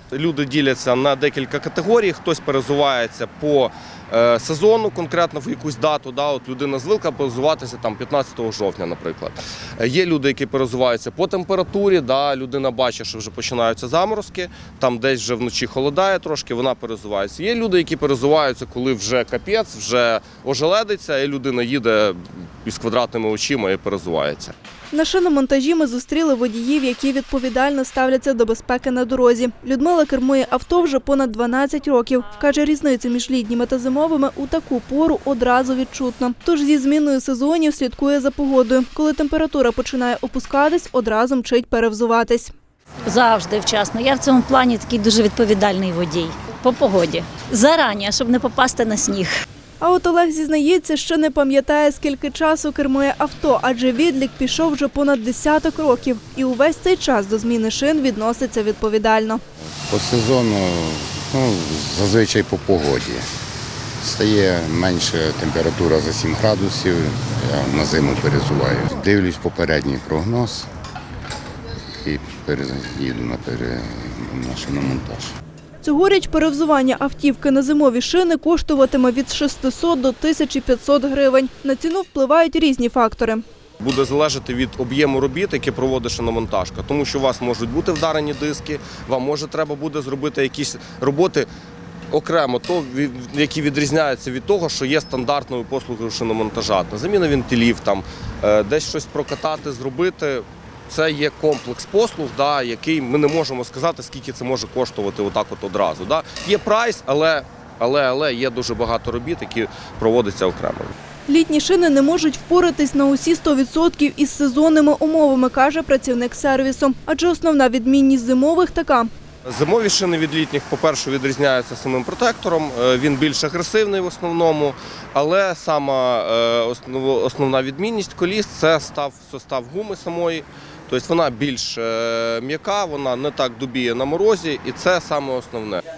Люди діляться на декілька категорій. Хтось перезувається по е, сезону, конкретно в якусь дату. Да, от людина звикла перезуватися там 15 жовтня, наприклад. Е, Є люди, які перезуваються по температурі. Да, людина бачить, що вже починаються заморозки, там десь вже вночі холодає трошки, вона перезувається. Є люди, які перезуваються, коли вже капець, вже ожеледиться, і людина їде із квадратними очима і перезувається. На шиномонтажі ми зустріли водіїв, які відповідально ставляться до безпеки на дорозі. Людмила кермує авто вже понад 12 років. Каже, різницю між літніми та зимовими у таку пору одразу відчутно. Тож зі зміною сезонів слідкує за погодою. Коли температура починає опускатись, одразу мчить перевзуватись. Завжди вчасно. Я в цьому плані такий дуже відповідальний водій по погоді. Зарані, щоб не попасти на сніг. А от Олег зізнається, що не пам'ятає, скільки часу кермує авто, адже відлік пішов вже понад десяток років. І увесь цей час до зміни шин відноситься відповідально. По сезону, ну, зазвичай по погоді. Стає менше температура за 7 градусів, я на зиму перезуваю. Дивлюсь попередній прогноз і переїду на, пере... на шиномонтаж. Цьогоріч перевзування автівки на зимові шини коштуватиме від 600 до 1500 гривень. На ціну впливають різні фактори. буде залежати від об'єму робіт, які проводить шиномонтажка. Тому що у вас можуть бути вдарені диски, вам може треба буде зробити якісь роботи окремо, то які відрізняються від того, що є стандартною послугою шиномонтажа. Заміна вентилів, там е, десь щось прокатати, зробити. Це є комплекс послуг, да, який ми не можемо сказати, скільки це може коштувати отак от одразу. Да. Є прайс, але, але, але є дуже багато робіт, які проводяться окремо. Літні шини не можуть впоратись на усі 100% із сезонними умовами, каже працівник сервісу. Адже основна відмінність зимових така. Зимові шини від літніх, по-перше, відрізняються самим протектором. Е, Він більш агресивний в основному, але сама е, основна відмінність коліс це став состав гуми самої. Тобто вона більш е, м'яка, вона не так дубіє на морозі, і це саме основне.